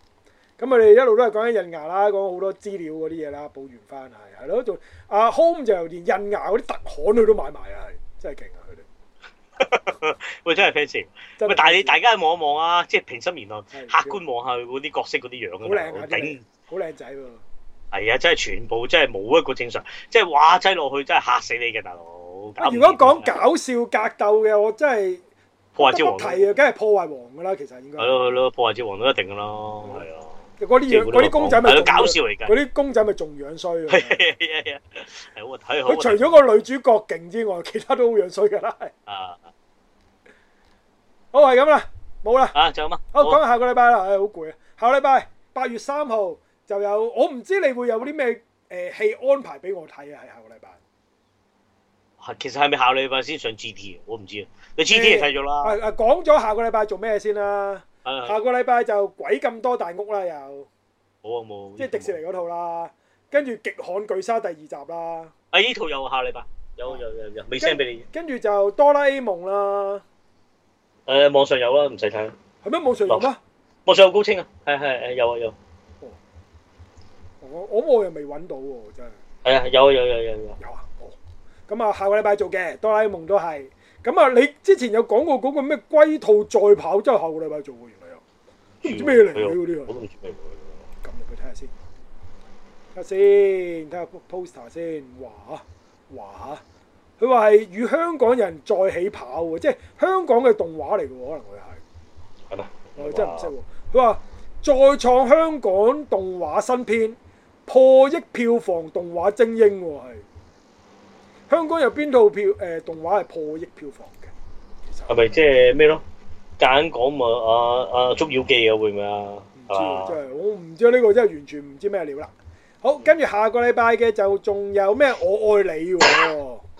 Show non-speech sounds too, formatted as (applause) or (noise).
咁我哋一路都係講緊印牙啦，講好多資料嗰啲嘢啦，補完翻係係咯。啊仲阿 Home 就連印牙嗰啲特刊佢都買埋啊，係真係勁啊！佢哋喂真係 fans，真係喂但係你大家望一望啊，即係平心而論，係客觀望下佢嗰啲角色嗰啲樣啊好靚啊嘛，真係頂。好靚仔喎，係啊，真係全部真係冇一個正常，即係哇擠落去真係嚇死你嘅大佬。搞唔掂啊啊如果講搞笑格鬥嘅，我真係破壞之得王不咯，提係啊，梗係破壞王噶啦，其實應該咯係咯，破壞之王都一定嘅咯，係啊。嗰啲樣嗰啲公仔咪係咯仲搞笑嚟㗎嗰啲公仔咪仲樣衰啊。係啊係好睇好。佢除咗個女主角勁之外，其他都好樣衰㗎啦。係啊好係咁啦，冇啦。啊，仲有乜？好，講下下個禮拜啦，唉，好攰啊！下個禮拜八月三號就有，我唔知你會有啲咩誒戲安排俾我睇啊！係下個禮拜。係啊其實係咪下禮拜先上 G T 我唔知啊。啊你 G T 睇咗啊啦，啊，講咗下個禮拜做咩先啦？係下個禮拜就鬼咁多大屋啦，又冇啊冇。即係迪士尼嗰套啦，跟住《極悍巨鯊》第二集啦，啊，呢套有下禮拜有有有有，未 send 俾你。跟住就《哆啦 A 夢》啦，誒網上有啦，唔使睇。係咩冇上有哦咩？網上有高清啊，係係係有啊有。我我我又未揾到喎，真係。係啊，有有有有有，有啊，冇。咁啊，下個禮拜做嘅哆啦 A 夢都係。咁啊，你之前有講過嗰個咩龜兔再跑，真係下個禮拜做喎，原來有。都唔知 (laughs) 咩嚟嘅嗰啲啊我都唔知咩嚟嘅。撳入去睇下先，睇下先，睇下 poster 先。哇哇，佢話係與香港人再起跑喎，即係香港嘅動畫嚟嘅喎，可能佢係。係咩？我哦真係唔識喎。佢話再創香港動畫新篇，破億票房動畫精英喎係。香港有邊套票誒、呃、動畫係破億票房嘅？其實係咪即係咩咯？夾硬講咪啊啊捉妖記啊會唔會啊？唔知喎，真係嘛？係我唔知呢、個真係完全唔知咩料啦。好，跟住下個禮拜嘅就仲有咩 (laughs) 我愛你喎、